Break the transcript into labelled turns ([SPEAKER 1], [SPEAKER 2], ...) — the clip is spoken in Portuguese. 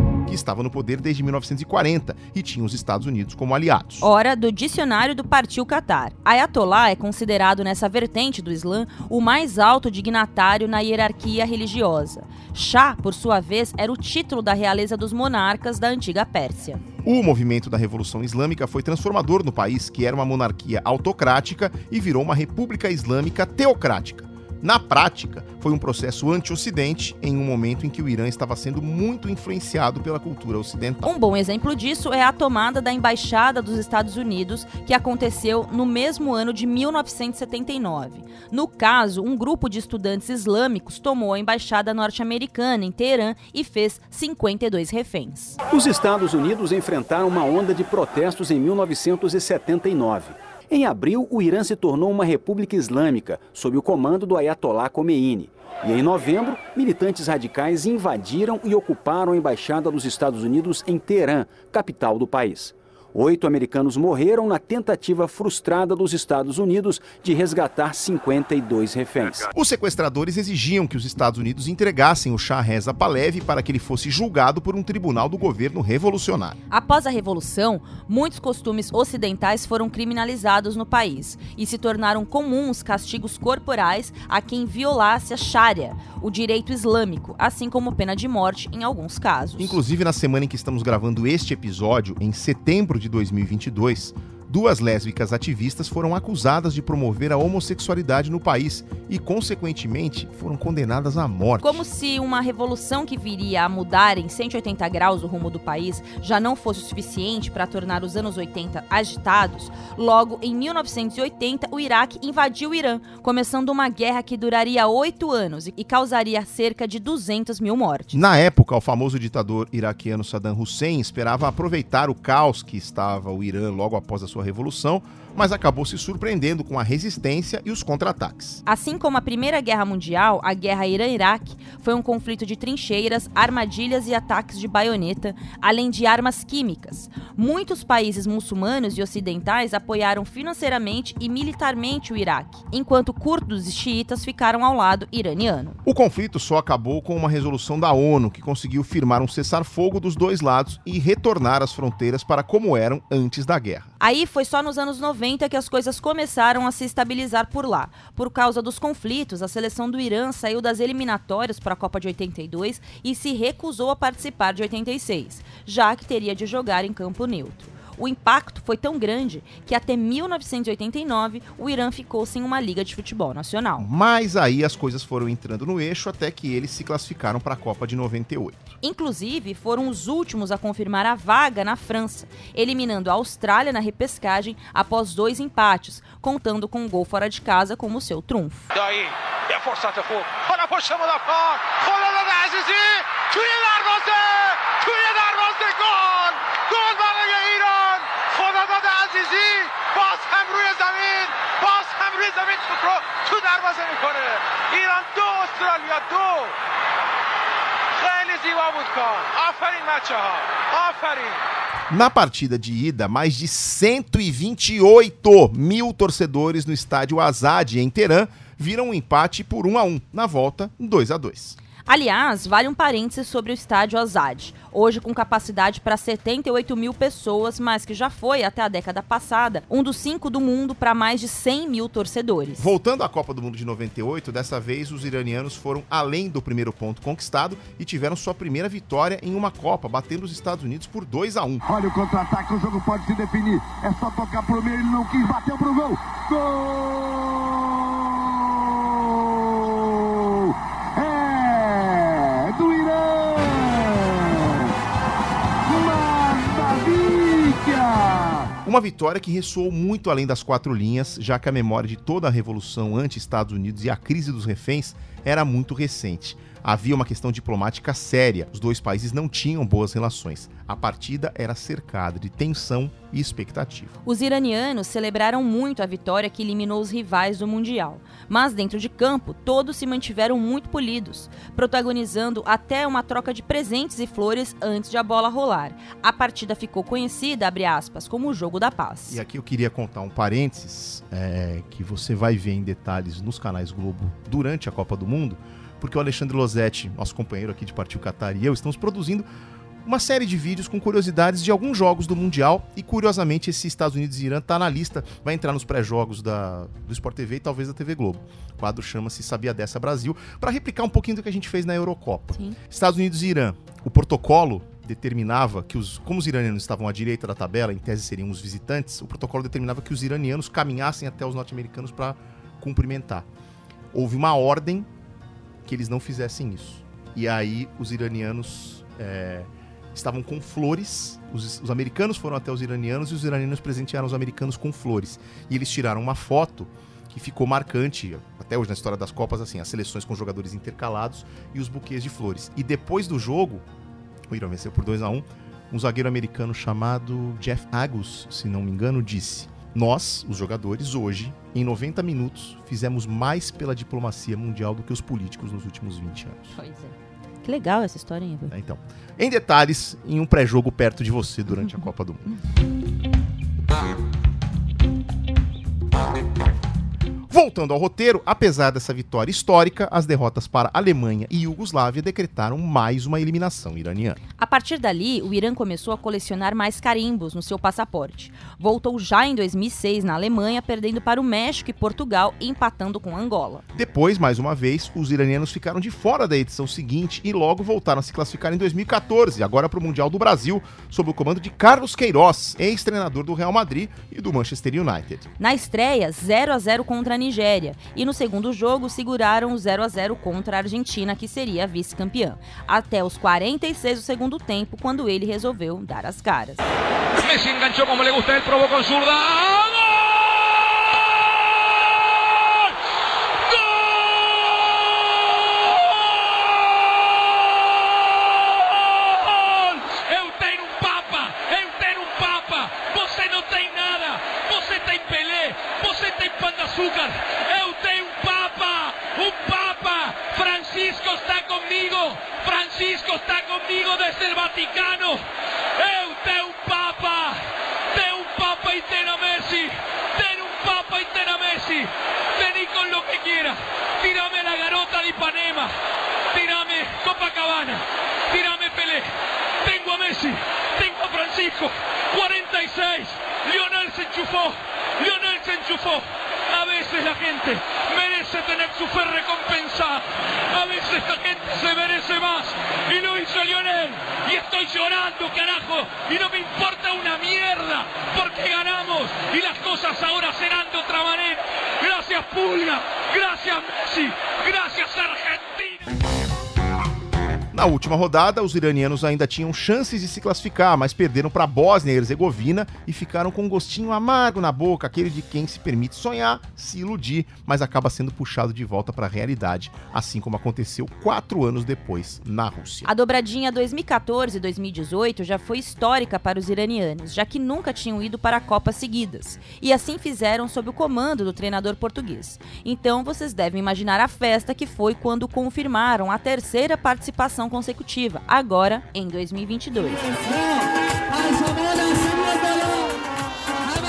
[SPEAKER 1] que estava no poder desde 1940 e tinha os Estados Unidos como aliados.
[SPEAKER 2] Hora do dicionário do Partiu Qatar. Ayatollah é considerado nessa vertente do Islã o mais alto dignatário na hierarquia religiosa. Shah, por sua vez, era o título da realeza dos monarcas da antiga Pérsia.
[SPEAKER 1] O movimento da Revolução Islâmica foi transformador no país, que era uma monarquia autocrática e virou uma república islâmica teocrática. Na prática, foi um processo anti-ocidente em um momento em que o Irã estava sendo muito influenciado pela cultura ocidental.
[SPEAKER 2] Um bom exemplo disso é a tomada da embaixada dos Estados Unidos, que aconteceu no mesmo ano de 1979. No caso, um grupo de estudantes islâmicos tomou a embaixada norte-americana em Teherã e fez 52 reféns.
[SPEAKER 3] Os Estados Unidos enfrentaram uma onda de protestos em 1979. Em abril, o Irã se tornou uma república islâmica, sob o comando do Ayatollah Khomeini. E em novembro, militantes radicais invadiram e ocuparam a embaixada dos Estados Unidos em Teherã, capital do país. Oito americanos morreram na tentativa frustrada dos Estados Unidos de resgatar 52 reféns.
[SPEAKER 1] Os sequestradores exigiam que os Estados Unidos entregassem o Shah Reza Pahlavi para que ele fosse julgado por um tribunal do governo revolucionário.
[SPEAKER 2] Após a Revolução, muitos costumes ocidentais foram criminalizados no país e se tornaram comuns castigos corporais a quem violasse a Sharia, o direito islâmico, assim como pena de morte em alguns casos.
[SPEAKER 1] Inclusive, na semana em que estamos gravando este episódio, em setembro de 2022, duas lésbicas ativistas foram acusadas de promover a homossexualidade no país e, consequentemente, foram condenadas à morte.
[SPEAKER 2] Como se uma revolução que viria a mudar em 180 graus o rumo do país já não fosse o suficiente para tornar os anos 80 agitados, logo em 1980 o Iraque invadiu o Irã, começando uma guerra que duraria oito anos e causaria cerca de 200 mil mortes.
[SPEAKER 1] Na época, o famoso ditador iraquiano Saddam Hussein esperava aproveitar o caos que estava o Irã logo após a sua revolução, mas acabou se surpreendendo com a resistência e os contra-ataques.
[SPEAKER 2] Assim como a Primeira Guerra Mundial, a Guerra Irã-Iraque Foi um conflito de trincheiras, armadilhas e ataques de baioneta, além de armas químicas. Muitos países muçulmanos e ocidentais apoiaram financeiramente e militarmente o Iraque, enquanto curdos e xiitas ficaram ao lado iraniano.
[SPEAKER 1] O conflito só acabou com uma resolução da ONU que conseguiu firmar um cessar-fogo dos dois lados e retornar as fronteiras para como eram antes da guerra.
[SPEAKER 2] Aí foi só nos anos 90 que as coisas começaram a se estabilizar por lá. Por causa dos conflitos, a seleção do Irã saiu das eliminatórias para a Copa de 82 e se recusou a participar de 86, já que teria de jogar em campo neutro. O impacto foi tão grande que até 1989 o Irã ficou sem uma liga de futebol nacional.
[SPEAKER 1] Mas aí as coisas foram entrando no eixo até que eles se classificaram para a Copa de 98.
[SPEAKER 2] Inclusive, foram os últimos a confirmar a vaga na França, eliminando a Austrália na repescagem após dois empates, contando com um gol fora de casa como seu trunfo.
[SPEAKER 4] Daí, é forçado, é Olha a da Olha a روی زمین باز هم روی زمین توپ رو تو دروازه میکنه ایران دو استرالیا دو خیلی زیبا بود کار آفرین بچه ها آفرین
[SPEAKER 1] Na partida de ida, mais de 128 mil torcedores no estádio Azad, em Teherã, viram um empate por 1 a 1 Na volta, 2 a 2
[SPEAKER 2] Aliás, vale um parênteses sobre o estádio Azad, hoje com capacidade para 78 mil pessoas, mas que já foi, até a década passada, um dos cinco do mundo para mais de 100 mil torcedores.
[SPEAKER 1] Voltando à Copa do Mundo de 98, dessa vez os iranianos foram além do primeiro ponto conquistado e tiveram sua primeira vitória em uma Copa, batendo os Estados Unidos por 2 a 1
[SPEAKER 5] Olha o contra-ataque, o jogo pode se definir. É só tocar pro meio, ele não quis, bateu pro gol. Gol!
[SPEAKER 1] Uma vitória que ressoou muito além das quatro linhas, já que a memória de toda a revolução anti-Estados Unidos e a crise dos reféns era muito recente. Havia uma questão diplomática séria, os dois países não tinham boas relações. A partida era cercada de tensão e expectativa.
[SPEAKER 2] Os iranianos celebraram muito a vitória que eliminou os rivais do Mundial, mas dentro de campo todos se mantiveram muito polidos, protagonizando até uma troca de presentes e flores antes de a bola rolar. A partida ficou conhecida, abre aspas, como o jogo da paz.
[SPEAKER 1] E aqui eu queria contar um parênteses é, que você vai ver em detalhes nos canais Globo durante a Copa do Mundo, porque o Alexandre Losetti, nosso companheiro aqui de Partiu Qatar e eu estamos produzindo uma série de vídeos com curiosidades de alguns jogos do Mundial e curiosamente esse Estados Unidos e Irã tá na lista, vai entrar nos pré-jogos da do Sport TV e talvez da TV Globo. O quadro chama-se Sabia dessa Brasil para replicar um pouquinho do que a gente fez na Eurocopa.
[SPEAKER 2] Sim.
[SPEAKER 1] Estados Unidos e Irã. O protocolo determinava que os como os iranianos estavam à direita da tabela, em tese seriam os visitantes, o protocolo determinava que os iranianos caminhassem até os norte-americanos para cumprimentar. Houve uma ordem que eles não fizessem isso. E aí os iranianos é, estavam com flores, os, os, americanos foram até os iranianos e os iranianos presentearam os americanos com flores. E eles tiraram uma foto que ficou marcante, até hoje na história das Copas, assim, as seleções com jogadores intercalados e os buquês de flores. E depois do jogo, o Irã venceu por 2 a 1 um zagueiro americano chamado Jeff Agus, se não me engano, disse: Nós, os jogadores, hoje, em 90 minutos, fizemos mais pela diplomacia mundial do que os políticos nos últimos 20 anos.
[SPEAKER 2] Pois é. Que legal essa história, hein,
[SPEAKER 1] É, então, em detalhes, em um pré-jogo perto de você durante a Copa do Mundo. Voltando ao roteiro, apesar dessa vitória histórica, as derrotas para Alemanha e Iugoslávia decretaram mais uma eliminação iraniana.
[SPEAKER 2] A partir dali, o Irã começou a colecionar mais carimbos no seu passaporte. Voltou já em 2006 na Alemanha, perdendo para o México e Portugal, empatando com Angola.
[SPEAKER 1] Depois, mais uma vez, os iranianos ficaram de fora da edição seguinte e logo voltaram a se classificar em 2014, agora para o Mundial do Brasil, sob o comando de Carlos Queiroz, ex-treinador do Real Madrid e do Manchester United.
[SPEAKER 2] Na estreia, 0 a 0 contra a Nigéria, e no segundo jogo seguraram o 0 a 0 contra a Argentina, que seria vice-campeã, até os 46 do segundo tempo, quando ele resolveu dar as caras.
[SPEAKER 4] Messi enganchó como le gusta, él probó con zurda.
[SPEAKER 6] Vaticano. Eu te un papa, te un papa y ten a Messi, ten un papa y ten a Messi. Vení con lo que quieras, tírame la garota de Ipanema, tírame Copacabana, tírame Pelé. Tengo a Messi, tengo a Francisco, 46, Lionel se enchufó, Lionel se enchufó. A veces la gente merece tener su fe recompensada. A veces la gente se merece más. Y lo hizo Lionel. Llorando, carajo. Y no me importa una mierda. Porque ganamos. Y las cosas ahora serán de otra manera. Gracias Pulga. Gracias Messi. Gracias Argentina.
[SPEAKER 1] Na última rodada, os iranianos ainda tinham chances de se classificar, mas perderam para a Bósnia e Herzegovina e ficaram com um gostinho amargo na boca, aquele de quem se permite sonhar, se iludir, mas acaba sendo puxado de volta para a realidade, assim como aconteceu quatro anos depois na Rússia.
[SPEAKER 2] A dobradinha 2014 e 2018 já foi histórica para os iranianos, já que nunca tinham ido para a Copa seguidas. E assim fizeram sob o comando do treinador português. Então vocês devem imaginar a festa que foi quando confirmaram a terceira participação consecutiva, agora em 2022.